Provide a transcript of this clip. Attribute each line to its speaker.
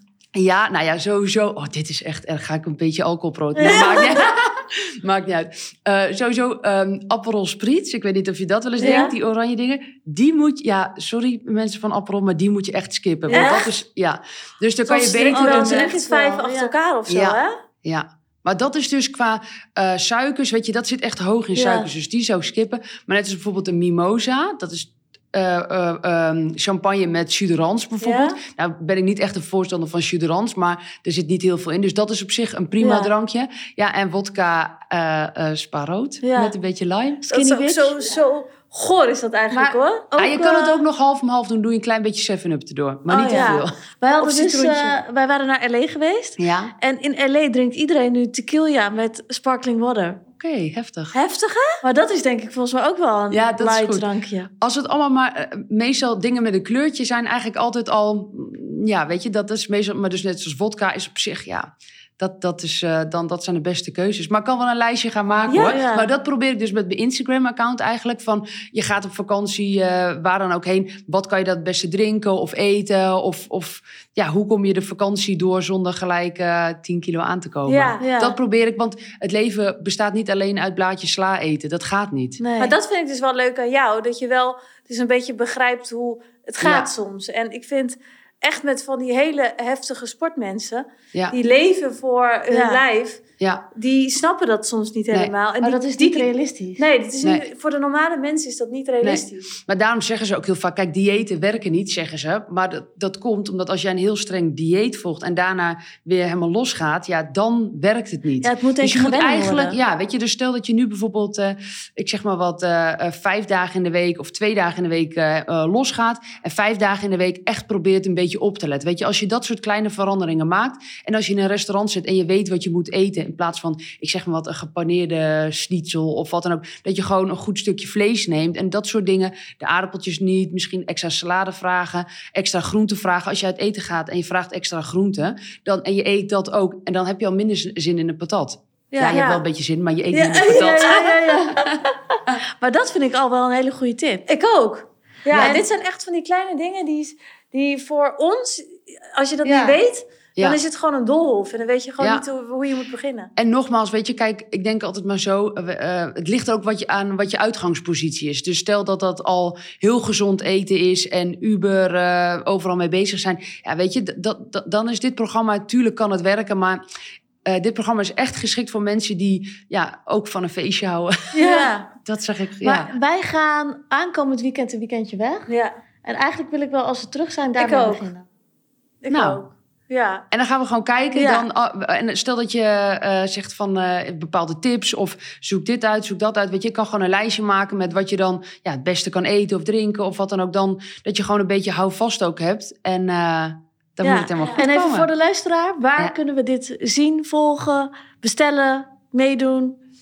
Speaker 1: Ja, nou ja, sowieso. Oh, dit is echt erg. Ga ik een beetje alcohol proten? Nee, maakt niet uit. Maakt niet uit. Eh, sowieso ehm Aperol Spritz. Ik weet niet of je dat wel eens
Speaker 2: Ja?
Speaker 1: drinkt, die oranje dingen. Die moet ja, sorry mensen van Aperol, maar die moet je echt skippen. Want
Speaker 3: Echt?
Speaker 1: dat is, ja. Dus dan kan je
Speaker 2: Soms drinken
Speaker 1: beter...
Speaker 2: we
Speaker 3: Oh, dan
Speaker 2: dat
Speaker 3: drink
Speaker 1: een-
Speaker 3: je
Speaker 2: echt
Speaker 3: het vijf
Speaker 2: wel,
Speaker 3: achter
Speaker 2: ja.
Speaker 3: elkaar of zo,
Speaker 1: Ja.
Speaker 3: hè?
Speaker 1: Ja, maar dat is dus qua eh, suikers, weet je, dat zit echt hoog in
Speaker 2: Ja.
Speaker 1: suikers. Dus die zou ik skippen. Maar net als bijvoorbeeld een mimosa, dat is... eh, eh, ehm, champagne met suderans bijvoorbeeld. Nou ben ik niet echt een voorstander van suderans, maar er zit niet heel veel in. Dus dat is op zich een prima
Speaker 2: Ja.
Speaker 1: drankje. Ja, en wodka eh eh spaarrood
Speaker 2: Ja.
Speaker 1: met een beetje lime.
Speaker 3: Dat
Speaker 2: Skinny
Speaker 3: is ook
Speaker 2: bitch?
Speaker 3: zo, zo goor is dat eigenlijk,
Speaker 2: Maar-
Speaker 3: hoor.
Speaker 1: Ah, je kan
Speaker 2: eh,
Speaker 1: het ook nog half om half doen. Doe je een klein beetje 7-up erdoor, maar
Speaker 2: Oh,
Speaker 1: niet
Speaker 2: ja.
Speaker 1: te veel.
Speaker 2: Wij, hadden
Speaker 3: Of
Speaker 2: dus,
Speaker 3: citroentje.
Speaker 2: eh, wij waren naar L.A. geweest.
Speaker 1: Ja,
Speaker 2: En in L.A. drinkt iedereen nu tequila met sparkling water.
Speaker 1: oké, heftig.
Speaker 3: Heftig, hè?
Speaker 2: Maar dat is denk ik volgens mij ook wel een
Speaker 1: Ja, dat is
Speaker 2: light
Speaker 1: goed.
Speaker 2: drankje.
Speaker 1: Als het allemaal maar... eh, meestal dingen met een kleurtje zijn eigenlijk altijd al... mm, Ja, weet je, dat is meestal... Maar dus net zoals vodka is op zich, ja... Dat, dat, is, eh, dan, dat zijn de beste keuzes. Maar ik kan wel een lijstje gaan maken
Speaker 3: Ja,
Speaker 1: hoor.
Speaker 2: ja.
Speaker 1: Maar dat probeer ik dus met mijn Instagram-account eigenlijk. Van je gaat op vakantie, eh, waar dan ook heen. Wat kan je dat het beste drinken of eten? Of, of ja, hoe kom je de vakantie door zonder gelijk eh 10 kilo aan te komen?
Speaker 3: Ja,
Speaker 2: ja.
Speaker 1: Dat probeer ik, want het leven bestaat niet alleen uit blaadjes sla eten. Dat gaat niet.
Speaker 2: Nee.
Speaker 3: Maar dat vind ik dus wel leuk aan jou. Dat je wel dus een beetje begrijpt hoe het gaat
Speaker 1: Ja.
Speaker 3: soms. En ik vind echt met van die hele heftige sportmensen...
Speaker 1: Ja,
Speaker 3: die leven voor hun
Speaker 2: Ja.
Speaker 3: lijf...
Speaker 1: ja,
Speaker 3: die snappen dat soms niet
Speaker 1: Nee.
Speaker 3: helemaal. En
Speaker 2: Maar
Speaker 3: die,
Speaker 2: Oh, dat is
Speaker 3: die-
Speaker 2: niet realistisch.
Speaker 3: Nee, dat is niet-
Speaker 1: Nee.
Speaker 3: voor de normale mensen is dat niet realistisch.
Speaker 1: maar daarom zeggen ze ook heel vaak... kijk, diëten werken niet, zeggen ze. Maar dat, dat komt omdat als jij een heel streng dieet volgt... en daarna weer helemaal losgaat, ja, dan werkt het niet.
Speaker 2: Ja, het moet
Speaker 1: Dus
Speaker 2: even
Speaker 1: je moet
Speaker 2: gewend
Speaker 1: eigenlijk,
Speaker 2: worden.
Speaker 1: ja, weet je, dus stel dat je nu bijvoorbeeld, eh, ik zeg maar wat, eh, eh, vijf dagen in de week of twee dagen in de week eh, eh, losgaat. En vijf dagen in de week echt probeert een beetje op te letten. Weet je, als je dat soort kleine veranderingen maakt. En als je in een restaurant zit en je weet wat je moet eten. In plaats van, ik zeg maar wat, een gepaneerde schnitzel of wat dan ook. Dat je gewoon een goed stukje vlees neemt en dat soort dingen. De aardappeltjes niet, misschien extra salade vragen, extra groente vragen. Als je uit eten gaat en je vraagt extra groente, dan, en je eet dat ook. En dan heb je al minder z- zin in een patat. Ja, je hebt wel een beetje zin, maar je eet
Speaker 3: Ja,
Speaker 1: niet meer patat.
Speaker 3: ja, ja, ja.
Speaker 2: Maar dat vind ik al wel een hele goede tip.
Speaker 3: Ik ook. Ja,
Speaker 2: Ja,
Speaker 3: en
Speaker 2: en-
Speaker 3: dit zijn echt van die kleine dingen die, die voor ons, als je dat
Speaker 1: Ja.
Speaker 3: niet weet,
Speaker 1: Ja.
Speaker 3: dan is het gewoon een doolhof. En dan weet je gewoon
Speaker 1: Ja.
Speaker 3: niet hoe, hoe je moet beginnen.
Speaker 1: En nogmaals, weet je, kijk, ik denk altijd maar zo. eh, we, eh, het ligt er ook wat je aan wat je uitgangspositie is. Dus stel dat dat al heel gezond eten is en Uber eh, overal mee bezig zijn. Ja, weet je, d- dat, dat- dan is dit programma, tuurlijk kan het werken, maar. eh, dit programma is echt geschikt voor mensen die ja, ook van een feestje houden. Dat zeg ik. Ja.
Speaker 2: Maar wij gaan aankomend weekend een weekendje weg.
Speaker 3: ja.
Speaker 2: En eigenlijk wil ik wel, als we terug zijn, daarmee
Speaker 3: ook.
Speaker 2: beginnen.
Speaker 3: Ik
Speaker 1: Nou.
Speaker 3: ook. Ja.
Speaker 1: En dan gaan we gewoon kijken.
Speaker 3: Ja.
Speaker 1: Dan, ah, en stel dat je eh, zegt van eh, bepaalde tips of zoek dit uit, zoek dat uit. Weet je, ik kan gewoon een lijstje maken met wat je dan ja, het beste kan eten of drinken of wat dan ook. Dan dat je gewoon een beetje houvast ook hebt. En eh dan
Speaker 2: Ja.
Speaker 1: moet het helemaal goed
Speaker 2: En even
Speaker 1: komen.
Speaker 2: voor de luisteraar, waar
Speaker 1: Ja.
Speaker 2: kunnen we dit zien, volgen, bestellen, meedoen?